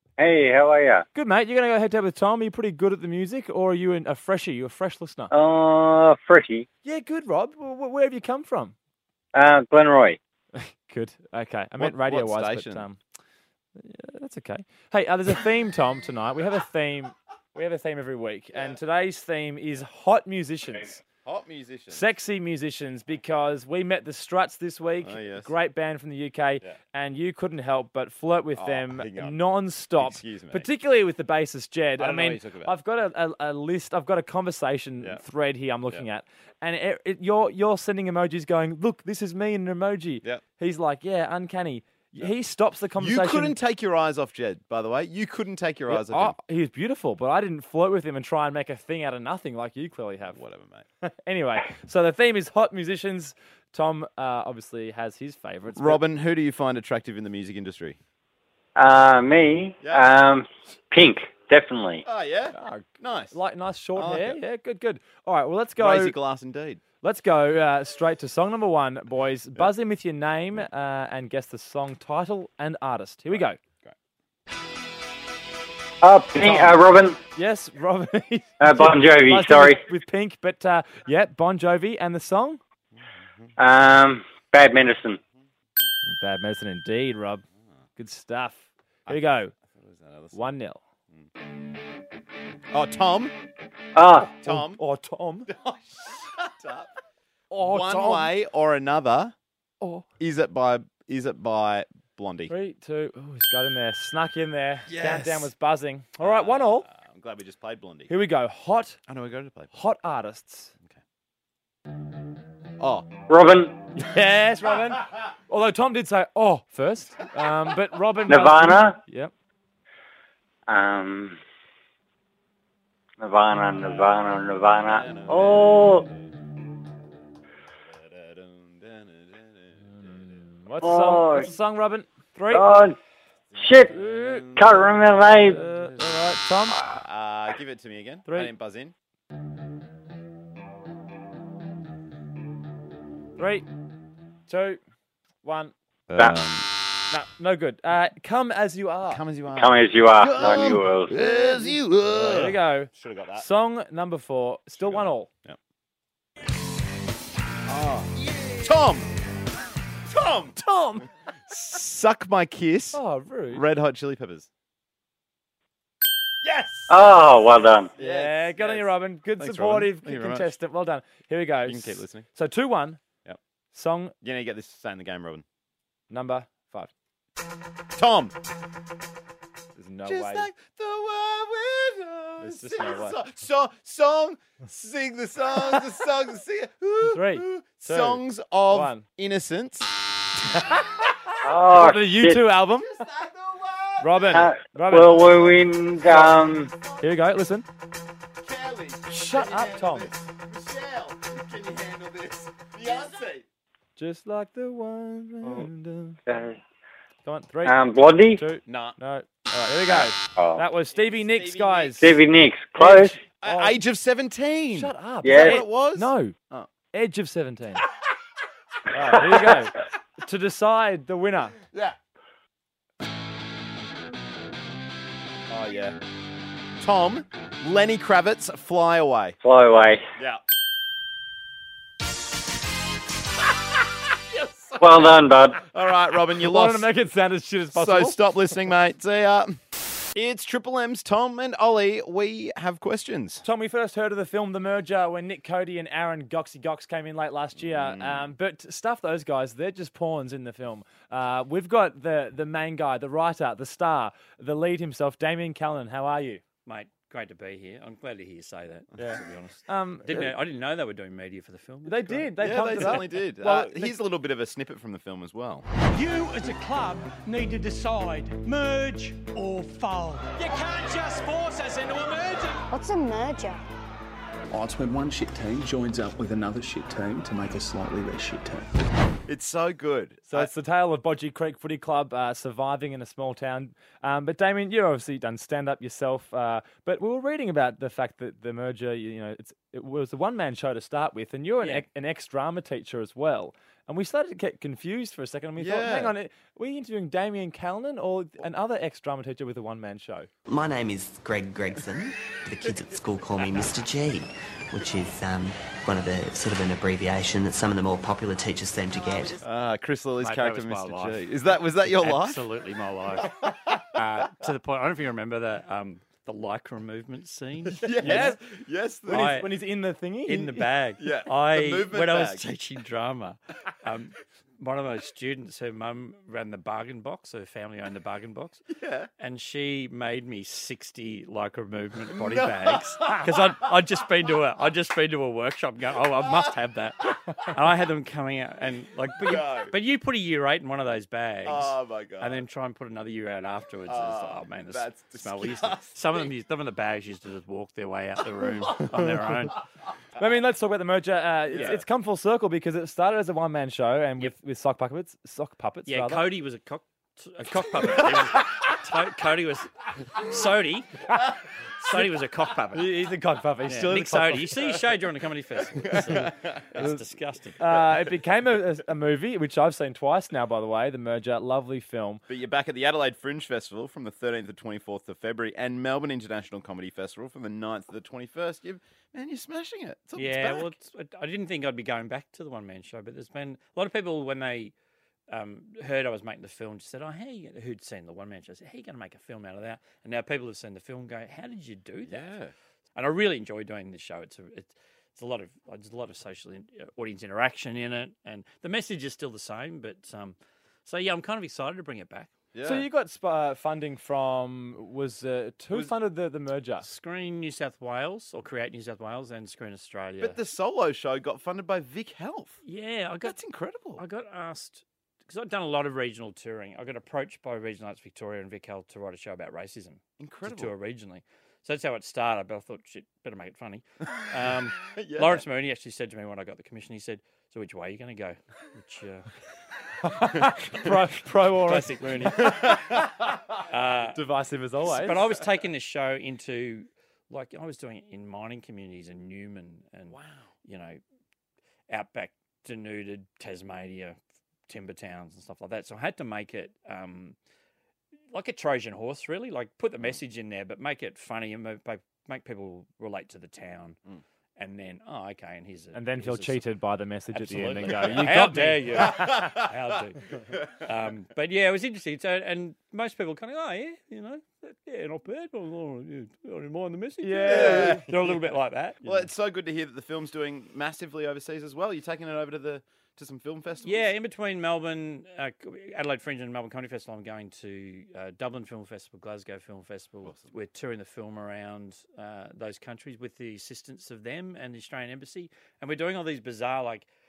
Hey, how are you? Good, mate. You're gonna go head to head with Tom. Are you pretty good at the music, or are you an, a freshie? You a fresh listener? Uh, Freshie, yeah, good, Rob. Wh- wh- Where have you come from? uh, Glenroy. Good. Okay. I meant What- radio what wise, station? but um, yeah, that's okay. Hey, uh, there's a theme, Tom, tonight. We have a theme. We have a theme every week, and today's theme is hot musicians. Hot musician. Sexy musicians, because we met the Struts this week. Ah, Great band from the UK, and you couldn't help but flirt with Oh, them hang on. non-stop, Excuse me. particularly with the bassist Jed. I I, don't know what mean, you're talking about. I've got a, a, a list. I've got a conversation thread here. I'm looking at, and it, it, you're you're sending emojis, going, "Look, this is me in an emoji." Yeah. He's like, "Yeah, uncanny." He stops the conversation. You couldn't take your eyes off Jed, by the way. You couldn't take your Yeah, eyes off him. oh, he was beautiful, but I didn't flirt with him and try and make a thing out of nothing like you clearly have. Whatever, mate. anyway, so the theme is hot musicians. Tom uh, obviously has his favourites. but- Robin, who do you find attractive in the music industry? Uh, me, um, Pink, definitely. Oh yeah, nice. Ah, Like nice short I like hair. it. Yeah, good, good. All right, well let's go. Raise your glass, indeed. Let's go uh, straight to song number one, boys. Buzz in with your name uh, and guess the song title and artist. Here we go. Uh, Pink, uh, Robin. Yes, Robin. Uh, Bon Jovi, Buzzed in sorry. With, with Pink, but uh, yeah, Bon Jovi and the song? Um, Bad Medicine. Bad medicine indeed, Rob. Ah. Good stuff. Here we go. One nil. Hmm. Oh, Tom. Ah, Tom. Oh, Tom. Shut up. Oh, One Tom. way or another. Oh. Is it by? Is it by Blondie? Three, two. Oh, he's got in there. Snuck in there. Countdown Yes. Ah, was buzzing. All right, one all. I'm glad we just played Blondie. Here we go. Hot. I know we got to play. Hot artists. Oh. Robin. Yes, Robin. Although Tom did say "oh" first, um, but Robin. Nirvana? Yep. Um, Nirvana, Nirvana, Nirvana. Oh, What's the song? Oh. What's the song, Robin? Three. Oh, shit. Can't remember the name. all right, Tom. Uh, give it to me again. Three. I didn't buzz in. Three, two, one. That. No, no good. Uh, come as you are. Come as you are. Come As You Are, No New World. As you are. There we go. Should've got that. Song number four. Still one all. Yep. Tom. Tom. Tom. Suck my kiss. Oh, rude. Red Hot Chili Peppers. Yes. Oh, well done. Yeah, good on you, Robin. Good Thanks, supportive Robin. Thank you very much. contestant. Well done. Here we go. You can keep listening. So two one. Yep. Song You need to get this to stay in the game, Robin. number five. Tom. There's no Just way. like the world There's just no way. So, song, sing the songs, the songs, sing it. Ooh, Three, ooh. two, songs of one. innocence. Oh, From the U2 album. Robin. Uh, Robin. Will we win? Um, Here we go. Listen. Shut up, Tom. Just like the one. round of- Come on, three. Oh. Um, Blondie? Two. Nah. No. All right, here we go. Oh. That was Stevie Nicks, guys. Stevie Nicks, close. A- Age of 17. Shut up. Yeah. Is that What it was? No. Oh. Edge of 17. All right, here we go. to decide the winner. Yeah. Oh, yeah. Tom, Lenny Kravitz, Fly Away. Fly away. Yeah. Well done, bud. All right, Robin, you I wanted lost. to make it sound as shit as so possible. stop listening, mate. See ya. It's Triple M's Tom and Ollie. We have questions. Tom, we first heard of the film The Merger when Nick Cody and Aaron Goxy Gox came in late last year. Mm. Um, but stuff those guys, they're just pawns in the film. Uh, we've got the, the main guy, the writer, the star, the lead himself, Damien Callan. How are you? Mate, great to be here. I'm glad to hear you say that. To be honest, Um, didn't know, I didn't know they were doing media for the film. They did. They yeah, pumped they it certainly up. did. Well, uh, here's a little bit of a snippet from the film as well. You as a club need to decide merge or fold. You can't just force us into a merger. What's a merger? Oh, it's when one shit team joins up with another shit team to make a slightly less shit team. It's so good. So it's the tale of Bodgy Creek Footy Club uh, surviving in a small town. Um, but Damien, you've obviously done stand up yourself. Uh, but we were reading about the fact that the merger, you, you know, it's, it was a one man show to start with, and you're an, ex, an ex drama teacher as well. And we started to get confused for a second, and we thought, Yeah. hang on, are we interviewing Damien Callanan or another ex drama teacher with a one man show? My name is Greg Gregson. The kids at school call me Mr. G, which is um, one of the sort of an abbreviation that some of the more popular teachers seem to get. Ah, Chris Lilly's Mate, character, that was my Mr. life. G. Is that was that your life? Absolutely my life. uh, to the point, I don't know if you remember that um, the lycra movement scene. Yes. Yes. When, I- he's, when he's in the thingy? in the bag. Yeah, the I movement when I was bag. teaching drama, um, one of my students, her mum ran the bargain box. Her family owned the bargain box. Yeah. and she made me sixty lycra movement body No. bags because I'd, I'd just been to a I'd just been to a workshop. Going, oh, I must have that, and I had them coming out and like, but you, No. but you put a year eight in one of those bags. Oh, my God. And then try and put another year out afterwards. it's Oh, like, oh man, the that's s- smell. We used to- some of them, used, some of the bags used to just walk their way out the room on their own. I mean, let's talk about the merger. Uh, it's, Yeah. it's come full circle because it started as a one man show and with, with sock puppets. Sock puppets. Yeah, rather. Cody was a cock, a cock puppet. He was- to- Cody was Sody. Sody was a cock puppet. He's a cock puppet. He's still a Nick cock Sody. puppet. You see his show during the comedy festival. It's, it's disgusting. Uh, it became a, a- a movie, which I've seen twice now, by the way. The merger, lovely film. But you're back at the Adelaide Fringe Festival from the 13th to 24th of February and Melbourne International Comedy Festival from the 9th to the 21st. You've, man, you're smashing it. It's- it's yeah, back. well, it's, I didn't think I'd be going back to the one man show, but there's been a lot of people when they um, heard I was making the film, just said, "Oh, how you, gonna-" who'd seen the one man show? I said, how you going to make a film out of that?" And now people have seen the film, go, "How did you do that?" And I really enjoy doing this show. It's a it's, it's a lot of there's a lot of social in, uh, audience interaction in it, and the message is still the same. But um, so yeah, I'm kind of excited to bring it back. So Yeah. you got sp- uh, funding from was uh, who funded the, the merger? Screen New South Wales or Create New South Wales and Screen Australia. But the solo show got funded by Vic Health. Yeah, I got, that's incredible. I got asked because I've done a lot of regional touring. I got approached by Regional Arts Victoria and Vic Health to write a show about racism. Incredible. To tour regionally. So that's how it started. But I thought, shit, better make it funny. Um, Yeah. Lawrence Mooney actually said to me when I got the commission, he said, "So which way are you going to go?" Which uh... Pro- pro or- classic Mooney. Divisive as always. But I was taking the show into like I was doing it in mining communities in Newman and wow, you know, outback, denuded Tasmania, timber towns and stuff like that. So I had to make it um, like a Trojan horse, really. Like put the message in there, but make it funny and mo- make- make people relate to the town. And then, oh, okay, and here's a, And then feel here's a s- cheated by the message at the end and Absolutely. go, "You How got me." dare you? How dare you? Um, but yeah, it was interesting. So, and most people kind of, oh yeah, you know, that- yeah, not bad. But oh, yeah, I don't mind the message. they're a little bit like that. you Well, know. it's so good to hear that the film's doing massively overseas as well. You're taking it over to the to some film festivals. Yeah, in between Melbourne, uh, Adelaide Fringe and Melbourne Comedy Festival, I'm going to uh, Dublin Film Festival, Glasgow Film Festival. We're touring the film around uh, those countries with the assistance of them and the Australian Embassy. And we're doing all these bizarre, like,